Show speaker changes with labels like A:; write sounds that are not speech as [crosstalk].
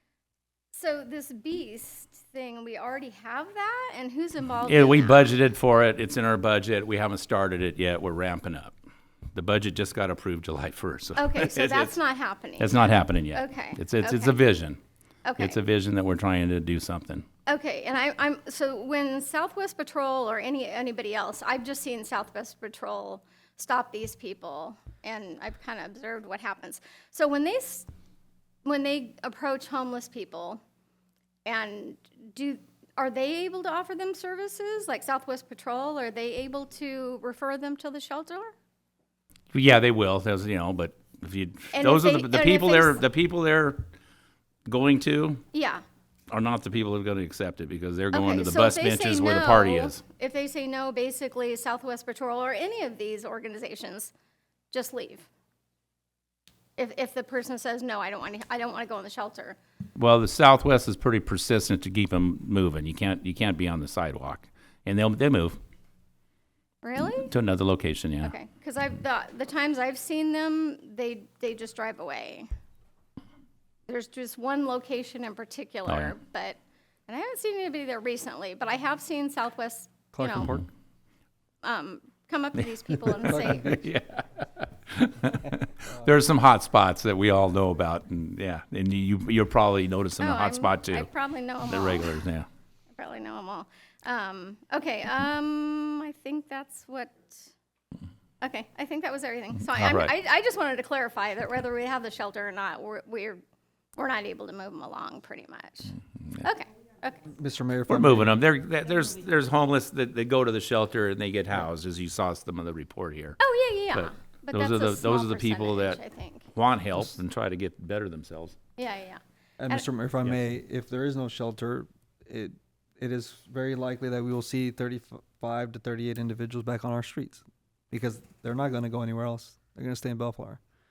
A: So this beast thing, we already have that, and who's involved
B: Yeah,
A: in
B: we
A: that?
B: budgeted for it. It's in our budget. We haven't started it yet. We're ramping up. The budget just got approved July first.
A: Okay,
B: [laughs]
A: so
B: it's,
A: that's not happening.
B: it's not happening yet.
A: Okay,
B: It's it's, it's a
A: okay.
B: vision.
A: Okay,
B: It's a vision that we're trying to do something.
A: okay, and I, I'm, so when Southwest Patrol or any, anybody else, I've just seen Southwest Patrol stop these people, and I've kind of observed what happens. So when they, s- when they approach homeless people, And do, are they able to offer them services, like Southwest Patrol? Are they able to refer them to the shelter?
B: Yeah, they will. Those you know, but if you
A: And
B: those
A: if
B: are
A: they-
B: the, the
A: and if
B: people
A: they
B: they're
A: s-
B: the people they're going to
A: Yeah.
B: are not the people that are going to accept it because they're going
A: Okay,
B: to the
A: so
B: bus
A: if they say
B: benches where the party
A: no-
B: is.
A: If they say no, basically Southwest Patrol or any of these organizations, just leave. If, if the person says, no, I don't want to, I don't want to go in the shelter.
B: Well, the Southwest is pretty persistent to keep them moving. You can't you can't be on the sidewalk, and they'll they move
A: Really?
B: to another location. Yeah.
A: Okay, because I've, the, the times I've seen them, they, they just drive away. There's just one location in
B: Oh,
A: particular, but, and I haven't seen anybody there recently, but I have seen Southwest, you
C: Clark and Park.
A: know, um, come up to these people
B: [laughs]
A: and say,
B: There are some hot spots that we all know about, and yeah, and you you're probably noticing
A: oh,
B: the hot
A: I'm-
B: spot
A: I
B: too.
A: probably know them
B: The
A: all.
B: regulars, yeah.
A: I probably know them all. Um, okay, um, I think that's what, okay, I think that was everything. So I,
B: All right.
A: I, I just wanted to clarify that whether we have the shelter or not, we're, we're, we're not able to move them along pretty much.
B: Mm,
A: Okay, okay,
C: Mr. Mayor, if I
B: We're
C: may-
B: moving them. There, there- there's there's homeless that they go to the shelter and they get housed, as you saw some of the report here.
A: oh, yeah, yeah, yeah.
B: But
A: But
B: those
A: that's
B: are
A: a
B: the
A: small
B: those are the people that
A: percentage, I think,
B: want help and try to get better themselves.
A: yeah, yeah, yeah.
C: And
A: And-
C: Mr. uh, Mayor, if I may, if there is no shelter, it, it is very likely that we will see thirty-five to thirty-eight individuals back on our streets because they're not gonna go anywhere else. They're gonna stay in Bellflower,